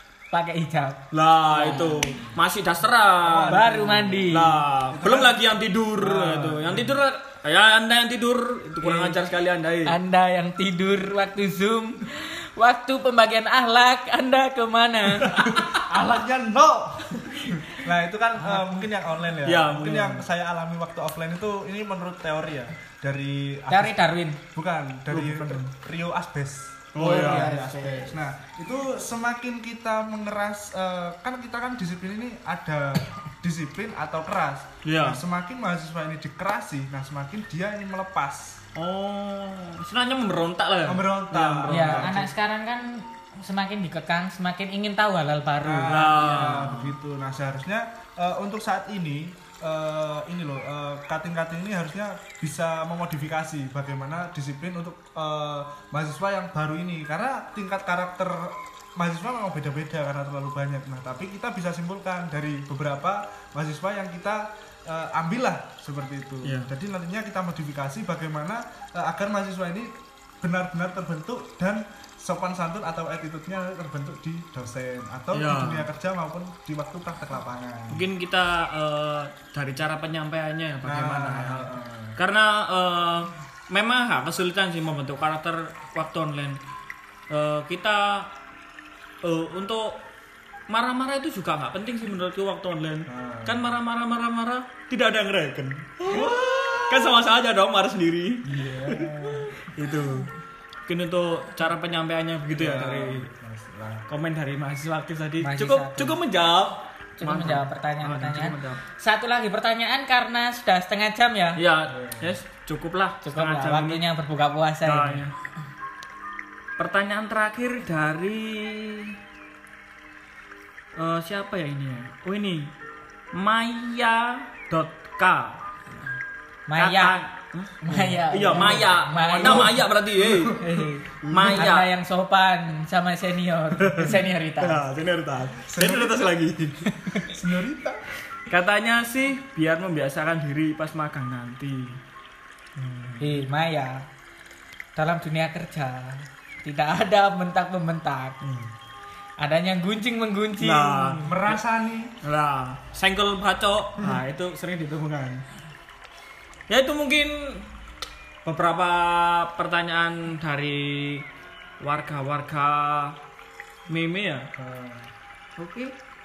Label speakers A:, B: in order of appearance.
A: pakai hijab
B: lah itu masih dasteran.
A: baru mandi
B: Lah, belum lagi yang tidur itu. Yang tidur ya Anda yang tidur itu kurang ajar sekali Anda. eh.
A: anda yang tidur waktu zoom waktu pembagian ahlak anda kemana
C: Alatnya no. Nah itu kan eh, mungkin yang online ya.
B: Ya,
C: mungkin yang saya alami waktu offline itu ini menurut teori ya dari
A: cari Darwin
C: bukan dari Rio Asbes.
B: Oh iya.
C: Dari Asbes. Nah itu semakin kita mengeras eh, kan kita kan disiplin ini ada disiplin atau keras.
B: Ya.
C: Nah, semakin mahasiswa ini dikerasi, nah semakin dia ini melepas
B: Oh, istilahnya memberontak lah ya.
C: memberontak.
A: ya anak sekarang kan semakin dikekang semakin ingin tahu halal baru
C: Nah,
B: Nah.
C: ya, begitu. Nah, seharusnya eh, untuk saat ini eh, ini loh eh, kating-kating ini harusnya bisa memodifikasi bagaimana disiplin untuk eh, mahasiswa yang baru ini karena tingkat karakter mahasiswa memang beda-beda karena terlalu banyak. Nah, tapi kita bisa simpulkan dari beberapa mahasiswa yang kita eh, ambillah seperti itu.
B: Iya.
C: Jadi nantinya kita modifikasi bagaimana eh, agar mahasiswa ini benar-benar terbentuk dan sopan santun atau attitude-nya terbentuk di dosen atau di
B: Iya.
C: dunia kerja maupun di waktu praktek lapangan.
B: Mungkin kita eh, dari cara penyampaiannya ya bagaimana.
C: Nah,
B: ya.
C: eh,
B: Karena eh, memang agak kesulitan sih membentuk karakter waktu online. Eh, kita eh, untuk marah-marah itu juga nggak penting sih menurutku waktu online.
A: Hmm.
B: Kan marah-marah marah-marah tidak ada yang ngereken. kan sama saja dong marah sendiri.
A: Iya.
B: itu. Mungkin untuk cara penyampaiannya begitu ya dari
C: eh. masalah.
B: komen dari mahasiswa aktif tadi.
A: Iya. Mahasiswa
B: cukup
A: aktif.
B: cukup menjawab.
A: Cukup menjawab pertanyaan-pertanyaan.
B: Ah, Cukup menjawab.
A: Satu lagi pertanyaan karena sudah setengah jam ya.
B: Ya, yes, cukuplah.
A: Cukup
B: Setengah
A: lah,
B: jam ini. Ah,
A: waktunya berbuka puasa
B: Nah,
A: ini.
B: ya. Pertanyaan terakhir dari eh, siapa ya ini ya? Oh ini Maya.k
A: Maya.
B: Kata-
A: Maya.
B: Iya Maya.
A: Maya.
B: Nah, Maya berarti. eh. Maya.
A: Kata yang sopan sama senior, senioritas.
B: Nah, senioritas. Senioritas lagi.
C: Seniorita.
B: Katanya sih biar membiasakan diri pas magang nanti.
A: Hei Maya, dalam dunia kerja tidak ada mentak membentak. Adanya gunjing menggunjing.
B: Hmm. Nah,
C: Merasani
B: Nah, sengkel bacok. Nah, itu sering ditemukan. Ya itu mungkin beberapa pertanyaan dari warga-warga meme ya. Oke.